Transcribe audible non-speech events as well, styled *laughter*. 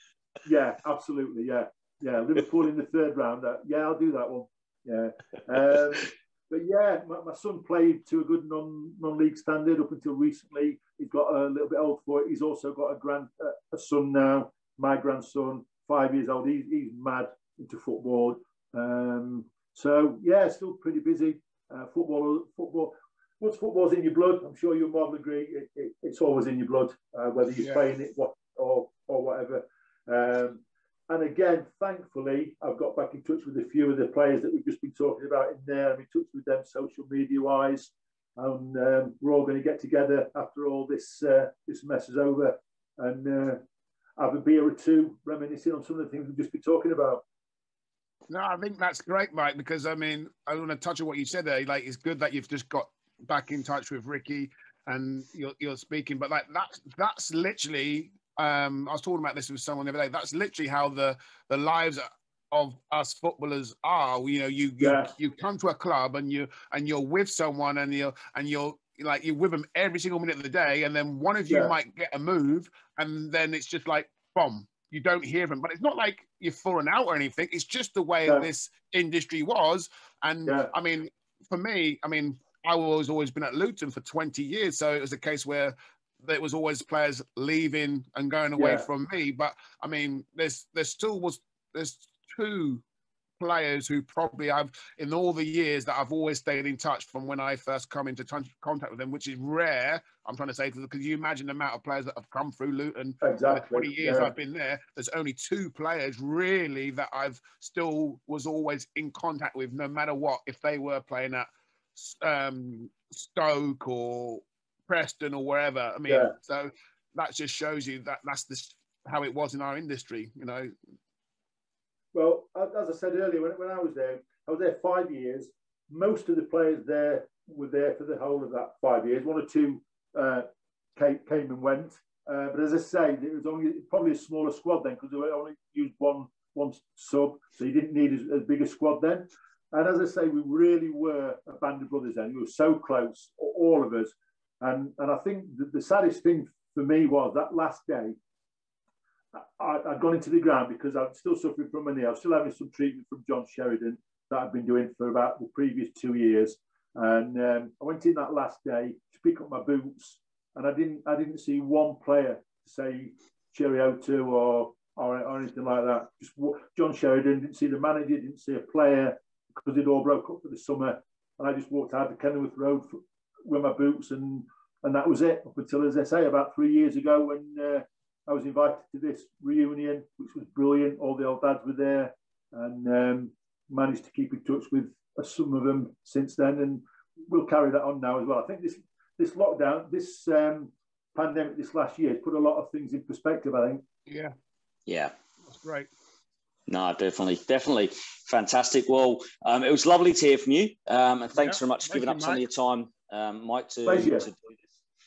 Yeah, absolutely. Yeah, yeah. Liverpool in the third round. Uh, yeah, I'll do that one. Yeah. Um, *laughs* but yeah, my, my, son played to a good non non league standard up until recently. He's got a little bit old for it. He's also got a grand uh, a son now. My grandson, five years old. He's he's mad into football. Um, so yeah, still pretty busy. Uh, football, football once football's in your blood, I'm sure you'll more agree, it, it, it's always in your blood, uh, whether you're yeah. playing it what, or, or whatever. Um, and again, thankfully, I've got back in touch with a few of the players that we've just been talking about in there. I'm in touch with them social media wise. And um, we're all going to get together after all this uh, this mess is over and uh, have a beer or two, reminiscing on some of the things we've just been talking about. No, I think that's great, Mike, because I mean, I want to touch on what you said there. Like, it's good that you've just got back in touch with Ricky and you're, you're speaking, but like that's that's literally. Um, I was talking about this with someone the other day. That's literally how the the lives of us footballers are. You know, you you, yeah. you come to a club and you and you're with someone and you're and you're like you're with them every single minute of the day, and then one of you yeah. might get a move, and then it's just like bomb. You don't hear them, but it's not like you're falling out or anything. It's just the way yeah. this industry was, and I mean, for me, I mean, I was always been at Luton for 20 years, so it was a case where there was always players leaving and going away yeah. from me. But I mean, there's there still was there's two players who probably I've in all the years that I've always stayed in touch from when I first come into t- contact with them, which is rare. I'm trying to say because you imagine the amount of players that have come through Luton. Exactly. 20 years yeah. I've been there. There's only two players really that I've still was always in contact with, no matter what. If they were playing at um, Stoke or Preston or wherever. I mean, yeah. so that just shows you that that's the, how it was in our industry. You know, well, as I said earlier, when, when I was there, I was there five years. Most of the players there were there for the whole of that five years. One or two uh, came, came and went. Uh, but as I say, it was only probably a smaller squad then because they only used one one sub, so you didn't need as, as, big a squad then. And as I say, we really were a band of brothers then. We were so close, all of us. And and I think the, the saddest thing for me was that last day, I, had gone into the ground because I'm still suffering from a knee. I was still having some treatment from John Sheridan that I've been doing for about the previous two years. And um, I went in that last day to pick up my boots, and I didn't I didn't see one player say cheerio to or, or, or anything like that. Just John Sheridan didn't see the manager, didn't see a player because it all broke up for the summer. And I just walked out to Kenilworth Road with my boots, and and that was it up until, as I say, about three years ago when. Uh, I was invited to this reunion, which was brilliant. All the old dads were there, and um, managed to keep in touch with uh, some of them since then, and we'll carry that on now as well. I think this this lockdown, this um, pandemic, this last year, put a lot of things in perspective. I think. Yeah. Yeah. That's great. No, definitely, definitely, fantastic. Well, um, it was lovely to hear from you, um, and thanks very much for giving up some of your time, um, Mike, to, to do this.